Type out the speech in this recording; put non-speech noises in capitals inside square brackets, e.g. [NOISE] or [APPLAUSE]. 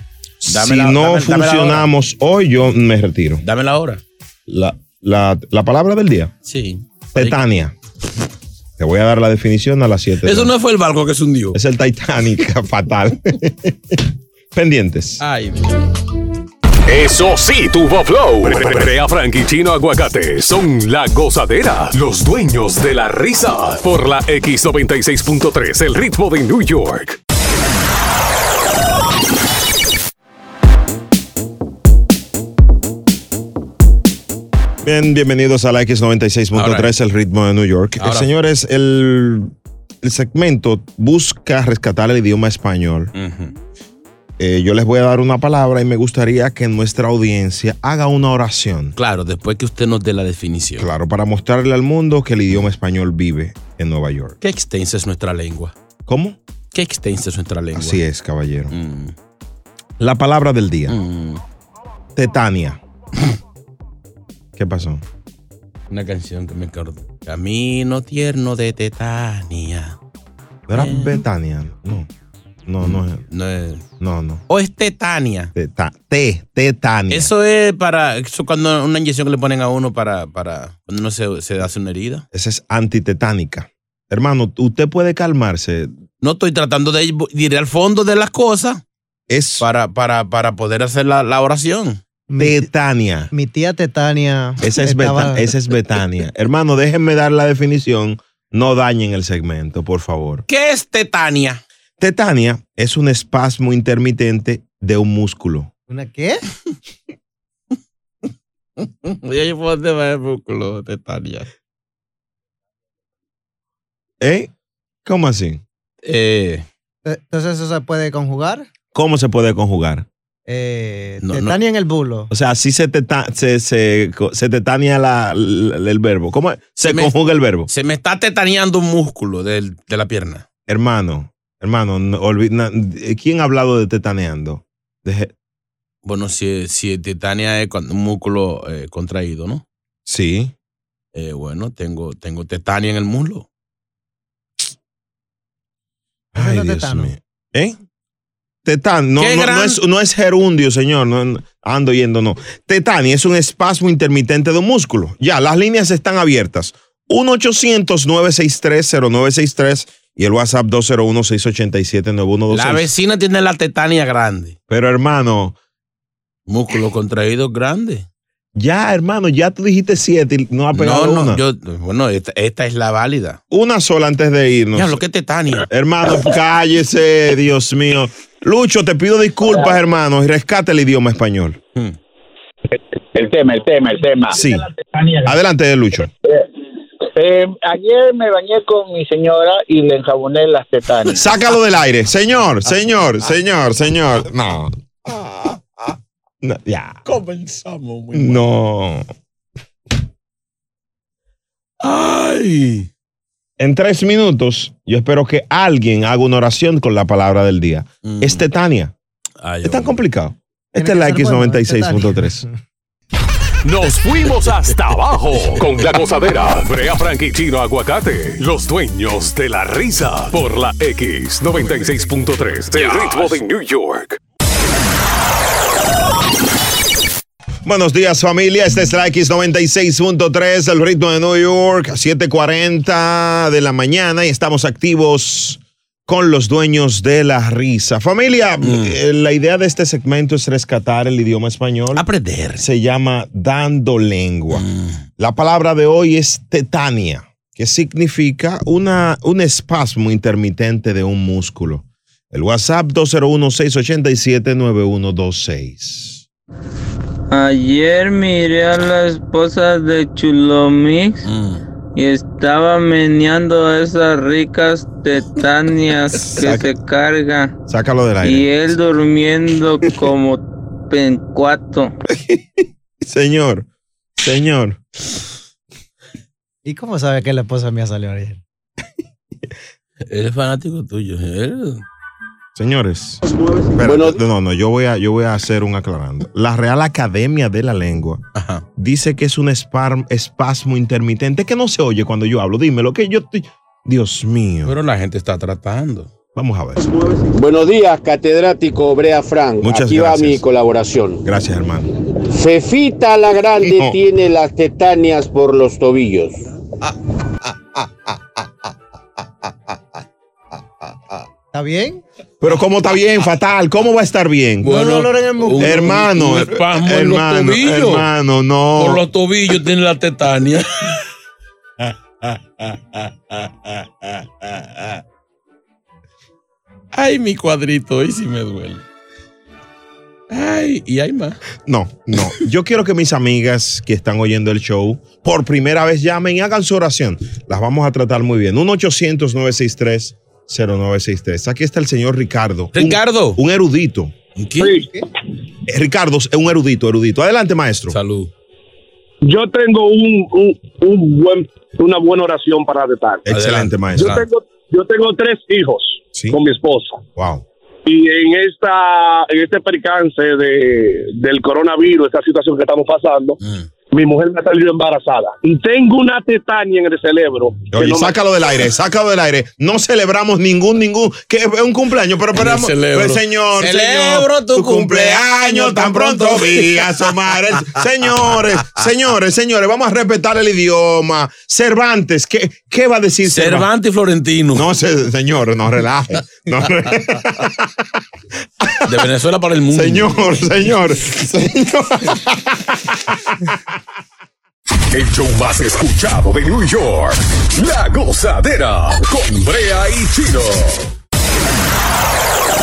si Dámela- no dámela- dámela funcionamos hoy, yo me retiro. Dame la hora. La, la- la palabra del día, Sí. Tetania. Te voy a dar la definición a las 7. Eso no fue el barco que se hundió. Es el Titanic, [LAUGHS] fatal. Pendientes. Eso sí, tuvo flow. Brea Frank y Chino Aguacate son la gozadera, los dueños de la risa. Por la X96.3, el ritmo de New York. Bien, bienvenidos a la X96.3, el ritmo de New York. Eh, Ahora. señores, el, el segmento busca rescatar el idioma español. Eh, yo les voy a dar una palabra y me gustaría que nuestra audiencia haga una oración. Claro, después que usted nos dé la definición. Claro, para mostrarle al mundo que el idioma español vive en Nueva York. Qué extensa es nuestra lengua. ¿Cómo? Qué extensa es nuestra lengua. Así es, caballero. La palabra del día. Tetania. ¿Qué pasó? Una canción que me acuerdo. Camino tierno de Tetania. ¿Era Eh. Betania? No. No, no es. No es. No, no. O es Tetania. Teta- te- tetania. Eso es para. Eso cuando una inyección que le ponen a uno para. para cuando uno se, se hace una herida. Esa es antitetánica. Hermano, usted puede calmarse. No estoy tratando de ir, de ir al fondo de las cosas. Es. Para, para, para poder hacer la, la oración. Betania. Mi tía Tetania. Esa es, estaba- Beta- esa es Betania. Hermano, déjenme dar la definición. No dañen el segmento, por favor. ¿Qué es Tetania? Tetania es un espasmo intermitente de un músculo. ¿Una qué? [LAUGHS] Ya yo puedo hacer el músculo, Tetania. ¿Eh? ¿Cómo así? Eh, Entonces eso se puede conjugar. ¿Cómo se puede conjugar? Eh, No, no. tetania en el bulo. O sea, así se, teta- se, se, se tetania la- la- el verbo. ¿Cómo es? se, me- conjuga el verbo? Se me está tetaneando un músculo del- de la pierna. Hermano, hermano, no olvi- na- ¿quién ha hablado de tetaneando? Deje- Bueno, si, si tetania es cuando un músculo eh, contraído, ¿no? sí. Eh, bueno, tengo, tengo tetania en el muslo. Ay, Dios mío. ¿Eh? Tetán, no, Qué no, gran- no es, no es gerundio, señor. no- no, ando yendo, no. Tetania es un espasmo intermitente de un músculo. Ya, las líneas están abiertas. 1-800-963-0963 y el WhatsApp 201-687-9126. La vecina tiene la tetania grande. Pero hermano. Músculo contraído grande. Ya, hermano, ya tú dijiste siete y no ha pegado no, no, una. yo, bueno, esta, esta es la válida. Una sola antes de irnos. Ya, lo que es tetania. Hermano, cállese, Dios mío. Lucho, te pido disculpas, hermano, y rescate el idioma español. Hmm. El tema, el tema, el tema. Sí. Adelante, Lucho. Eh, ayer me bañé con mi señora y le enjaboné las tetanas. Sácalo del aire. Señor, señor, señor, señor. No. Ah, No, ya. Comenzamos. No. Ay. En tres minutos, yo espero que alguien haga una oración con la palabra del día. Es Tetania. Mm. Ay, oh. es tan complicado. Esta es la X96.3. Nos fuimos hasta abajo con la gozadera. Brea Frank y Chino Aguacate, los dueños de la risa. Por la X96.3, el ritmo de New York. Buenos días, familia. Este es la X96.3, el ritmo de New York, 7:40 de la mañana y estamos activos con los dueños de la risa. Familia, eh, la idea de este segmento es rescatar el idioma español. Aprender. Se llama Dando Lengua. La palabra de hoy es tetania, que significa una, un espasmo intermitente de un músculo. El WhatsApp 201-687-9126. Ayer miré a la esposa de Chulomix y estaba meneando esas ricas [LAUGHS] tetanias que se carga. Sácalo del aire. Y él durmiendo [LAUGHS] como pencuato. Señor, señor. ¿Y cómo sabe que la esposa mía salió ayer? ¿eh? Él es fanático tuyo. Él, Señores, espérate, no, no, yo voy, a, yo voy a hacer un aclarando. La Real Academia de la Lengua dice que es un espar- espasmo intermitente que no se oye cuando yo hablo. Dime lo que yo estoy. Dios mío. Pero la gente está tratando. Vamos a ver. Buenos días, catedrático Brea Frank. Muchas Aquí gracias. va mi colaboración. Gracias, hermano. Fefita la Grande No. tiene las tetanias por los tobillos. ¿Está bien? Pero ¿cómo está bien? Fatal. ¿Cómo va a estar bien? Bueno, No, no, no, no, no. hermano, eh, un espasmo en los hermano, tobillos. hermano, no. Por los tobillos tiene la [LAUGHS] tetania. Ay, mi cuadrito, hoy sí me duele. Ay, y hay más. [LAUGHS] No, no. Yo quiero que mis amigas que están oyendo el show por primera vez llamen y hagan su oración. Las vamos a tratar muy bien. 1-800-963-0963. Aquí está el señor Ricardo. Ricardo. Un, erudito. Sí. Eh, Ricardo, es un erudito, erudito. Adelante, maestro. Salud. Yo tengo un, un- un buen, una buena oración para detallar. Excelente, maestro. Yo tengo, yo tengo tres hijos con mi esposa. Wow. Y en esta en este percance de, del coronavirus, esta situación que estamos pasando, Mm. mi mujer me ha salido embarazada. Y tengo una tetania en el cerebro. que Oye, no me- sácalo del aire, sácalo del aire. No celebramos ningún, ningún, que es un cumpleaños, pero esperamos. celebro. Pues, señor, Celebro señor, tu cumpleaños, tan pronto vi asomar. el- señores, señores, señores, vamos a respetar el idioma. Cervantes, ¿qué, qué va a decir Cervantes? Cervantes y Florentino. No, se- señor, no relaje. No relaje. De Venezuela para el mundo. [LAUGHS] Señor, señor, señor. El show más escuchado de New York. La gozadera con Brea y Chino.